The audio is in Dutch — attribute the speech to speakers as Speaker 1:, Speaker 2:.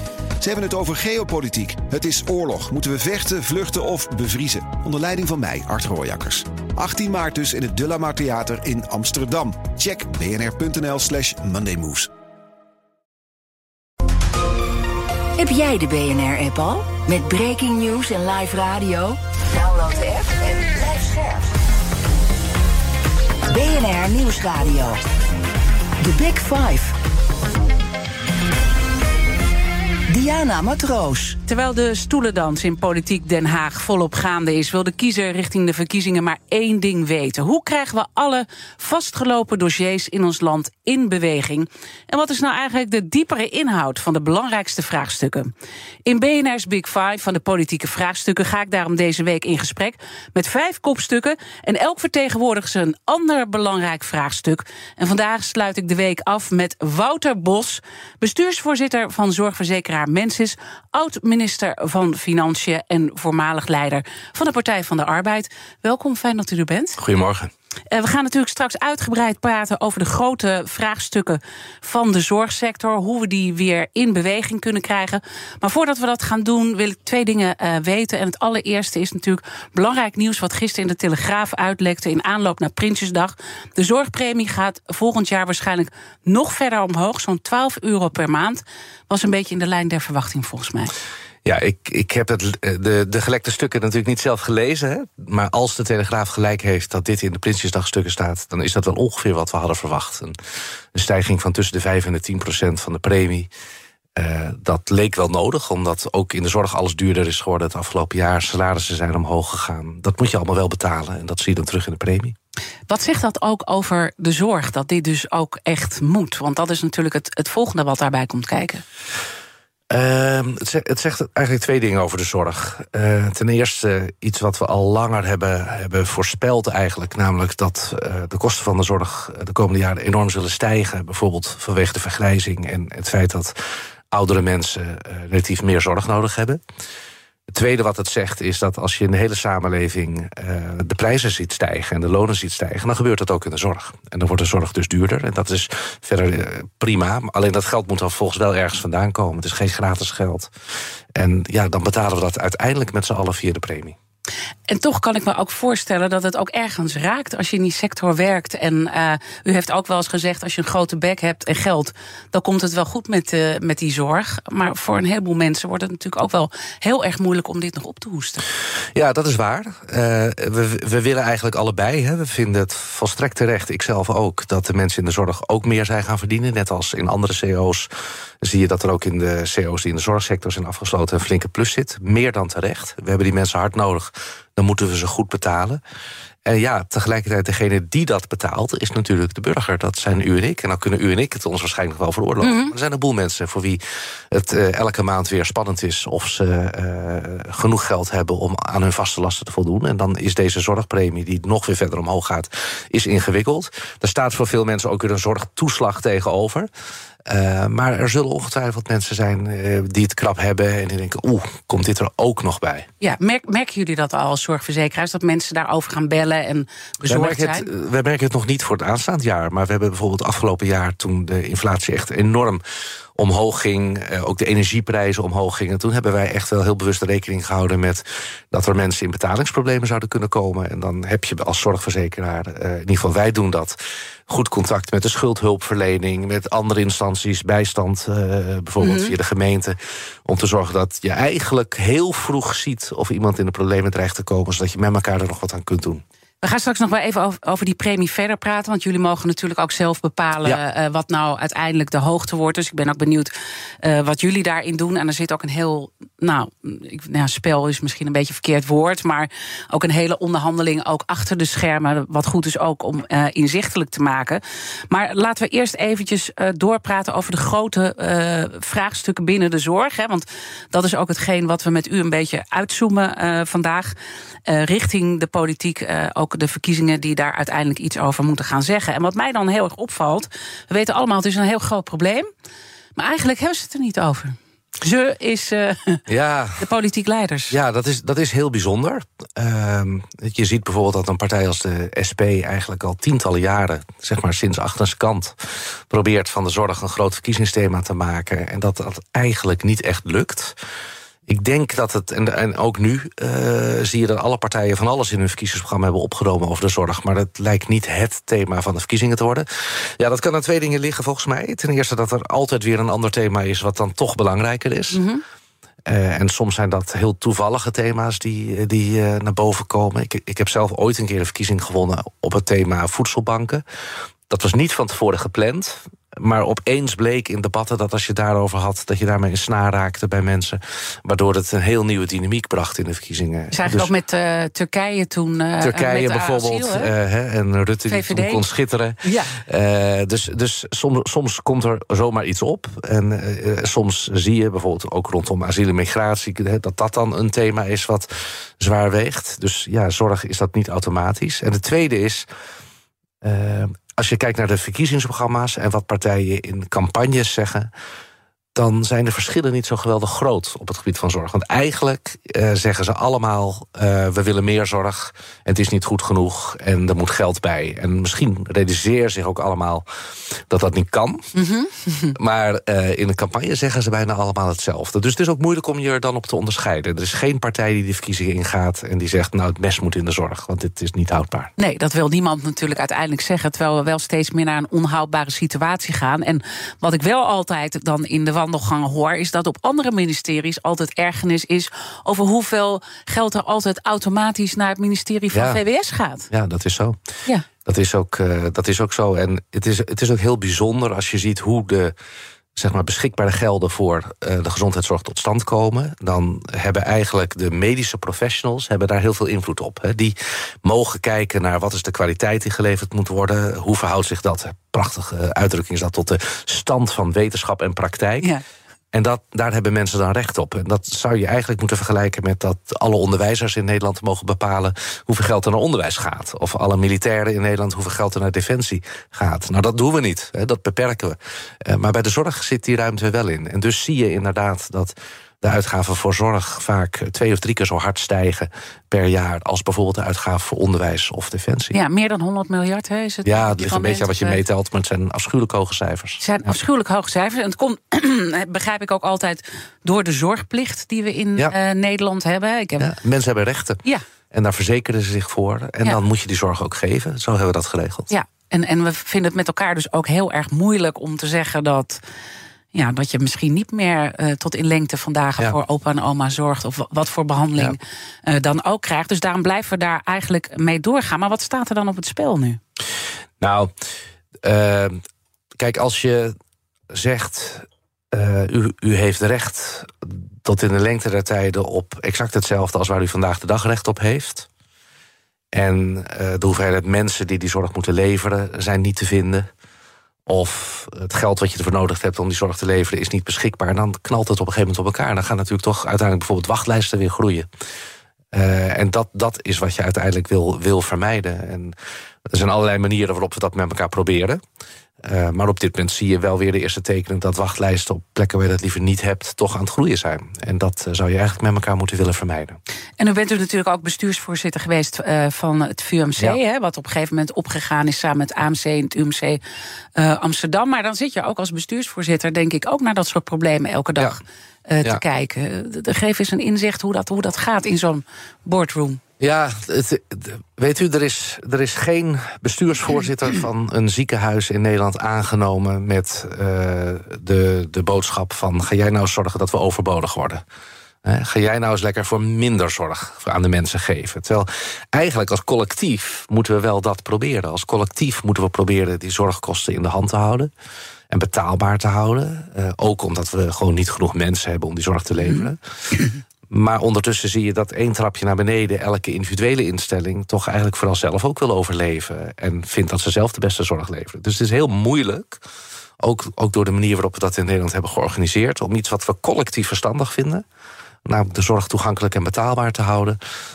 Speaker 1: Ze hebben het over geopolitiek. Het is oorlog. Moeten we vechten, vluchten of bevriezen? Onder leiding van mij, Art Rooijakkers. 18 maart dus in het De La Mar Theater in Amsterdam. Check bnr.nl slash mondaymoves.
Speaker 2: Heb jij de BNR-app al? Met breaking news en live radio? BNR Nieuwsradio. The Big Five. Diana Matroos.
Speaker 3: Terwijl de stoelendans in politiek Den Haag volop gaande is, wil de kiezer richting de verkiezingen maar één ding weten. Hoe krijgen we alle vastgelopen dossiers in ons land in beweging? En wat is nou eigenlijk de diepere inhoud van de belangrijkste vraagstukken? In BNR's Big Five van de politieke vraagstukken ga ik daarom deze week in gesprek met vijf kopstukken. En elk vertegenwoordigt ze een ander belangrijk vraagstuk. En vandaag sluit ik de week af met Wouter Bos, bestuursvoorzitter van zorgverzekeraar Mensis, oud-minister van Financiën en voormalig leider van de Partij van de Arbeid. Welkom, fijn dat u er bent.
Speaker 4: Goedemorgen.
Speaker 3: Uh, we gaan natuurlijk straks uitgebreid praten over de grote vraagstukken van de zorgsector. Hoe we die weer in beweging kunnen krijgen. Maar voordat we dat gaan doen, wil ik twee dingen uh, weten. En het allereerste is natuurlijk belangrijk nieuws wat gisteren in de Telegraaf uitlekte in aanloop naar Prinsjesdag. De zorgpremie gaat volgend jaar waarschijnlijk nog verder omhoog. Zo'n 12 euro per maand. Was een beetje in de lijn der verwachting volgens mij.
Speaker 4: Ja, ik, ik heb het, de, de gelekte stukken natuurlijk niet zelf gelezen. Hè? Maar als de Telegraaf gelijk heeft dat dit in de Prinsjesdagstukken staat... dan is dat wel ongeveer wat we hadden verwacht. Een, stijging van tussen de 5 en de 10 procent van de premie. Uh, dat leek wel nodig, omdat ook in de zorg alles duurder is geworden... het afgelopen jaar, salarissen zijn omhoog gegaan. Dat moet je allemaal wel betalen en dat zie je dan terug in de premie.
Speaker 3: Wat zegt dat ook over de zorg, dat dit dus ook echt moet? Want dat is natuurlijk het, het volgende wat daarbij komt kijken.
Speaker 4: Uh, het, zegt, eigenlijk twee dingen over de zorg. Uh, ten eerste iets wat we al langer hebben, hebben voorspeld eigenlijk... namelijk dat uh, de kosten van de zorg de komende jaren enorm zullen stijgen. Bijvoorbeeld vanwege de vergrijzing en het feit dat oudere mensen uh, relatief meer zorg nodig hebben. Tweede wat het zegt is dat als je in de hele samenleving uh, de prijzen ziet stijgen en de lonen ziet stijgen, dan gebeurt dat ook in de zorg. En dan wordt de zorg dus duurder. En dat is verder uh, prima. Alleen dat geld moet dan volgens wel ergens vandaan komen. Het is geen gratis geld. En ja, dan betalen we dat uiteindelijk met z'n allen via de premie.
Speaker 3: En toch kan ik me ook voorstellen dat het ook ergens raakt als je in die sector werkt. En uh, u heeft ook wel eens gezegd: als je een grote bek hebt en geld, dan komt het wel goed met, uh, met die zorg. Maar voor een heleboel mensen wordt het natuurlijk ook wel heel erg moeilijk om dit nog op te hoesten.
Speaker 4: Ja, dat is waar. Uh, we, we willen eigenlijk allebei. Hè. We vinden het volstrekt terecht, ikzelf ook, dat de mensen in de zorg ook meer zijn gaan verdienen. Net als in andere CO's zie je dat er ook in de CO's die in de zorgsector zijn afgesloten een flinke plus zit. Meer dan terecht. We hebben die mensen hard nodig dan moeten we ze goed betalen. En ja, tegelijkertijd degene die dat betaalt... is natuurlijk de burger. Dat zijn u en ik. En dan kunnen u en ik het ons waarschijnlijk wel veroorloven. Mm -hmm. Er zijn een boel mensen voor wie het uh, elke maand weer spannend is... of ze uh, genoeg geld hebben om aan hun vaste lasten te voldoen. En dan is deze zorgpremie, die nog weer verder omhoog gaat... is ingewikkeld. Er staat voor veel mensen ook weer een zorgtoeslag tegenover... Uh, maar er zullen ongetwijfeld mensen zijn uh, die het krap hebben en die denken: oeh, komt dit er ook nog bij?
Speaker 3: Ja, merk, merken jullie dat al als zorgverzekeraars dat mensen daarover gaan bellen en bezorgd
Speaker 4: wij
Speaker 3: zijn?
Speaker 4: Het, wij merken het nog niet voor het aanstaand jaar, maar we hebben bijvoorbeeld afgelopen jaar toen de inflatie echt enorm omhoog ging, uh, ook de energieprijzen omhoog gingen. Toen hebben wij echt wel heel bewust rekening gehouden met dat er mensen in betalingsproblemen zouden kunnen komen. En dan heb je als zorgverzekeraar, uh, in ieder geval wij doen dat, goed contact met de schuldhulpverlening, met andere instanties, bijstand, uh, bijvoorbeeld mm -hmm. via de gemeente, om te zorgen dat je eigenlijk heel vroeg ziet of iemand in de problemen dreigt te komen, zodat je met elkaar er nog wat aan kunt doen.
Speaker 3: We gaan straks nog wel even over, over, die premie verder praten. Want jullie mogen natuurlijk ook zelf bepalen ja. uh, wat nou uiteindelijk de hoogte wordt. Dus ik ben ook benieuwd uh, wat jullie daarin doen. En er zit ook een heel. Nou, ik, nou, spel is misschien een beetje verkeerd woord. Maar ook een hele onderhandeling ook achter de schermen. Wat goed is ook om uh, inzichtelijk te maken. Maar laten we eerst eventjes doorpraten over de grote vraagstukken binnen de zorg. Hè, want dat is ook hetgeen wat we met u een beetje uitzoomen vandaag. richting de politiek ook de verkiezingen die daar uiteindelijk iets over moeten gaan zeggen. En wat mij dan heel erg opvalt, we weten allemaal, het is een heel groot probleem. Maar eigenlijk hebben ze het er niet over. Ze is uh, ja, de politiek leiders.
Speaker 4: Ja, dat is, dat is heel bijzonder. Uh, je ziet bijvoorbeeld dat een partij als de SP eigenlijk al tientallen jaren, zeg maar sinds achter kant, probeert van de zorg een groot verkiezingsthema te maken. En dat dat eigenlijk niet echt lukt. Ik denk dat het, en, en ook nu uh, zie je dat alle partijen van alles in hun verkiezingsprogramma hebben opgenomen over de zorg. Maar dat lijkt niet het thema van de verkiezingen te worden. Ja, dat kan aan twee dingen liggen volgens mij. Ten eerste dat er altijd weer een ander thema is wat dan toch belangrijker is. Mm -hmm. uh, en soms zijn dat heel toevallige thema's die, die uh, naar boven komen. Ik, ik heb zelf ooit een keer een verkiezing gewonnen op het thema voedselbanken. Dat was niet van tevoren gepland. Maar opeens bleek in debatten dat als je daarover had... dat je daarmee een snaar raakte bij mensen. Waardoor het een heel nieuwe dynamiek bracht in de verkiezingen.
Speaker 3: Eigenlijk dus, ook met uh, Turkije toen... Uh,
Speaker 4: Turkije
Speaker 3: met
Speaker 4: bijvoorbeeld.
Speaker 3: Asiel,
Speaker 4: uh, en Rutte VVD. die kon schitteren.
Speaker 3: Ja.
Speaker 4: dus dus soms, soms komt er zomaar iets op. En soms zie je bijvoorbeeld ook rondom asiel en migratie... dat dat dan een thema is wat zwaar weegt. Dus ja, zorg is dat niet automatisch. En de tweede is als je kijkt naar de verkiezingsprogramma's en wat partijen in campagnes zeggen dan zijn de verschillen niet zo geweldig groot op het gebied van zorg. Want eigenlijk uh, zeggen ze allemaal: uh, we willen meer zorg, en het is niet goed genoeg en er moet geld bij. En misschien realiseren zich ook allemaal dat dat niet kan. Mm -hmm. maar uh, in de campagne zeggen ze bijna allemaal hetzelfde. Dus het is ook moeilijk om je er dan op te onderscheiden. Er is geen partij die de verkiezingen ingaat en die zegt: nou, het mes moet in de zorg, want dit is niet houdbaar.
Speaker 3: Nee, dat wil niemand natuurlijk uiteindelijk zeggen, terwijl we wel steeds meer naar een onhoudbare situatie gaan. En wat ik wel altijd dan in de wandelgangen hoor, is dat op andere ministeries altijd ergernis is over hoeveel geld er altijd automatisch naar het ministerie van
Speaker 4: Ja.
Speaker 3: VWS gaat.
Speaker 4: Ja, dat is zo.
Speaker 3: Ja.
Speaker 4: Dat is ook, uh, dat is ook zo. En het is, het is ook heel bijzonder als je ziet hoe de zeg maar, beschikbare gelden voor uh, de gezondheidszorg tot stand komen. Dan hebben eigenlijk de medische professionals hebben daar heel veel invloed op. Die mogen kijken naar wat is de kwaliteit die geleverd moet worden. Hoe verhoudt zich dat, prachtige uitdrukking is dat, tot de stand van wetenschap en praktijk.
Speaker 3: Ja.
Speaker 4: En dat, daar hebben mensen dan recht op. En dat zou je eigenlijk moeten vergelijken met dat alle onderwijzers in Nederland mogen bepalen hoeveel geld er naar onderwijs gaat. Of alle militairen in Nederland hoeveel geld er naar defensie gaat. Nou, dat doen we niet. Hè, dat beperken we. Uh, maar bij de zorg zit die ruimte wel in. En dus zie je inderdaad dat de uitgaven voor zorg vaak twee of drie keer zo hard stijgen per jaar als bijvoorbeeld de uitgaven voor onderwijs of defensie.
Speaker 3: Ja, meer dan 100 miljard hè, is het.
Speaker 4: Ja, het ligt een beetje aan wat je meetelt, maar het zijn afschuwelijk hoge cijfers.
Speaker 3: Het zijn afschuwelijk hoge cijfers. En het komt, begrijp ik ook altijd, door de zorgplicht die we in ja. uh, Nederland hebben. Ik heb...
Speaker 4: Ja, mensen hebben rechten.
Speaker 3: Ja.
Speaker 4: En daar verzekeren ze zich voor. En dan moet je die zorg ook geven. Zo hebben we dat geregeld.
Speaker 3: Ja, en, en we vinden het met elkaar dus ook heel erg moeilijk om te zeggen dat ja, dat je misschien niet meer uh, tot in lengte vandaag ja. voor opa en oma zorgt. Of wat voor behandeling ja. uh, dan ook krijgt. Dus daarom blijven we daar eigenlijk mee doorgaan. Maar wat staat er dan op het spel nu?
Speaker 4: Nou, uh, kijk, als je zegt. U, u, heeft recht tot in de lengte der tijden op exact hetzelfde als waar u vandaag de dag recht op heeft. En de hoeveelheid mensen die die zorg moeten leveren zijn niet te vinden of het geld wat je ervoor nodig hebt om die zorg te leveren is niet beschikbaar, en dan knalt het op een gegeven moment op elkaar. Dan gaan natuurlijk toch uiteindelijk bijvoorbeeld wachtlijsten weer groeien. Uh, en dat, dat is wat je uiteindelijk wil, wil vermijden. En er zijn allerlei manieren waarop we dat met elkaar proberen. Uh, maar op dit moment zie je wel weer de eerste tekenen dat wachtlijsten op plekken waar je dat liever niet hebt, toch aan het groeien zijn. En dat uh, zou je eigenlijk met elkaar moeten willen vermijden.
Speaker 3: En nu bent u natuurlijk ook bestuursvoorzitter geweest uh, van het VUMC, ja. hè, wat op een gegeven moment opgegaan is samen met AMC en het UMC Amsterdam. Maar dan zit je ook als bestuursvoorzitter, denk ik, ook naar dat soort problemen elke dag ja. te ja. kijken. Geef eens een inzicht hoe dat, hoe dat gaat in zo'n boardroom.
Speaker 4: Ja, het, weet u, er is, er is geen bestuursvoorzitter van een ziekenhuis in Nederland aangenomen met uh, de, de boodschap van ga jij nou zorgen dat we overbodig worden. He, ga jij nou eens lekker voor minder zorg aan de mensen geven. Terwijl eigenlijk als collectief moeten we wel dat proberen. Als collectief moeten we proberen die zorgkosten in de hand te houden. En betaalbaar te houden. Uh, ook omdat we gewoon niet genoeg mensen hebben om die zorg te leveren. Maar ondertussen zie je dat één trapje naar beneden elke individuele instelling toch eigenlijk vooral zelf ook wil overleven. En vindt dat ze zelf de beste zorg leveren. Dus het is heel moeilijk, ook, ook door de manier waarop we dat in Nederland hebben georganiseerd, om iets wat we collectief verstandig vinden, namelijk de zorg toegankelijk en betaalbaar te houden,